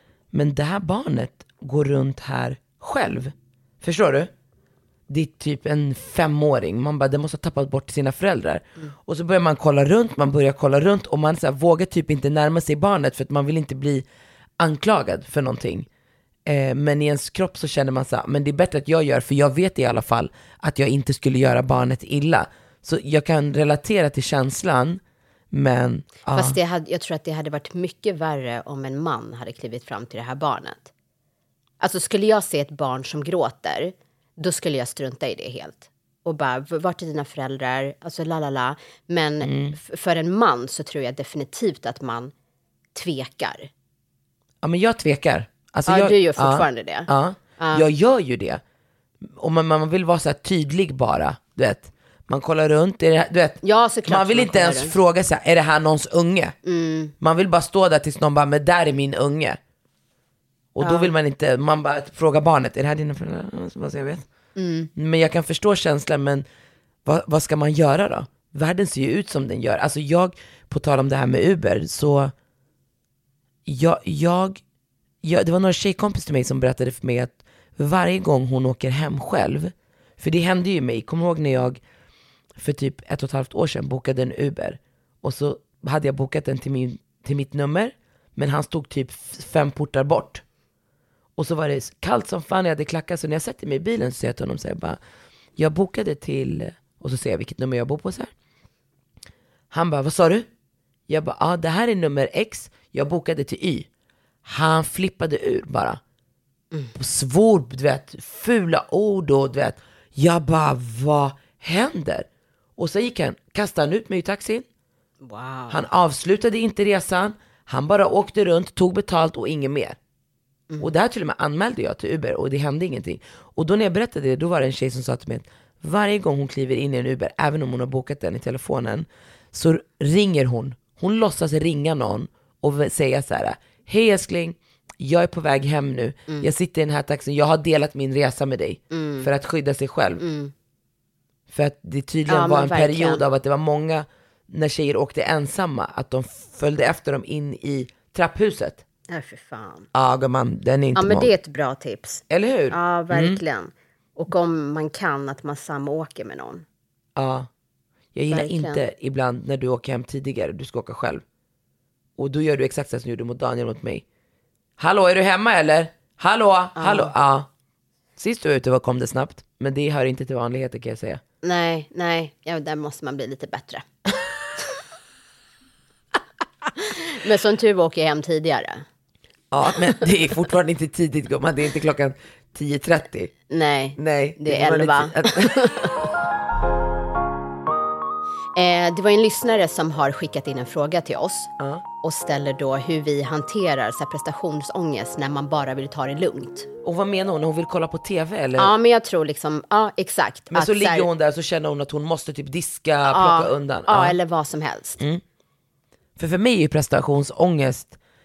men det här barnet går runt här själv. Förstår du? Det är typ en femåring, man bara, den måste ha tappat bort sina föräldrar. Mm. Och så börjar man kolla runt, man börjar kolla runt och man så här, vågar typ inte närma sig barnet för att man vill inte bli anklagad för någonting. Eh, men i ens kropp så känner man så här, men det är bättre att jag gör för jag vet i alla fall att jag inte skulle göra barnet illa. Så jag kan relatera till känslan, men ja. Fast det hade, jag tror att det hade varit mycket värre om en man hade klivit fram till det här barnet. Alltså skulle jag se ett barn som gråter, då skulle jag strunta i det helt. Och bara, "V- vart är dina föräldrar? Alltså la la la. Men Mm. f- för en man så tror jag definitivt att man tvekar. ja, men jag tvekar. Alltså, Ja, jag, du gör fortfarande det. Ja, jag gör ju det. Och man, man vill vara så här tydlig bara, du vet. Man kollar runt, är det här, du vet. Ja, såklart man vill man inte kollar ens runt. Mm. fråga så här, är det här någons unge? Man vill bara stå där tills någon bara, men där är min unge. Och då vill man inte, man Mm. bara frågar barnet, är det här dina föräldrar? Så bara, så jag vet. Men jag kan förstå känslan, men vad, vad ska man göra då? Världen ser ju ut som den gör. Alltså jag, på tal om det här med Uber, så jag, jag, jag det var några tjejkompis till mig som berättade för mig att varje gång hon åker hem själv, för det hände ju mig, kom ihåg när jag för typ ett och ett halvt år sedan bokade en Uber och så hade jag bokat den till, min, till mitt nummer, men han stod typ f- fem portar bort. Och så var det kallt som fan, jag hade klackar. Så när jag sätter mig i bilen så säger jag till honom så här, bara, jag bokade till, och så säger jag vilket nummer jag bor på så här. Han bara, vad sa du? Jag bara, ja ah, det här är nummer X, jag bokade till Y. Han flippade ur bara. Svor, du vet, fula ord och du vet. Jag bara, vad händer? Och så gick han, kastade han ut mig i taxin. Wow. Han avslutade inte resan, han bara åkte runt, tog betalt och inget mer. Och det här till och med anmälde jag till Uber och det hände ingenting. Och då när jag berättade det, då var det en tjej som sa till mig att varje gång hon kliver in i en Uber, även om hon har bokat den i telefonen, så ringer hon. Hon låtsas ringa någon och v- säga så här, hej älskling, jag är på väg hem nu, Mm. jag sitter i den här taxin, jag har delat min resa med dig för att skydda sig själv. För att det tydligen Mm. var Ja, men en verkligen. period av att det var många, när tjejer åkte ensamma, att de följde efter dem in i trapphuset. Nej, för fan. Ja gumman, den är inte Ja, men mång. det är ett bra tips. Eller hur? Ja, verkligen. Och om man kan, att man samåker med någon. Ja. Jag gillar Verkligen. inte ibland när du åker hem tidigare, du ska åka själv. Och då gör du exakt så som du gjorde mot Daniel mot mig. Hallå, är du hemma eller? Hallå, hallå, ja. Sist du var ute var kom det snabbt, men det hör inte till vanligheter kan jag säga. Nej, nej, ja, där måste man bli lite bättre. men som tur var åker jag hem tidigare. Ja, men det är fortfarande inte tidigt gumman, det är inte klockan 10.30. Nej, Nej, det var är lite- elva. Eh, det var ju en lyssnare som har skickat in en fråga till oss och ställer då hur vi hanterar så här, prestationsångest när man bara vill ta det lugnt. Och vad menar hon? Hon vill kolla på TV eller? Ja, men jag tror liksom, ja exakt. men så här- ligger hon där och så känner hon att hon måste typ diska, ja, plocka undan. Ja, Ja. Mm. eller vad som helst. För för mig är ju prestationsångest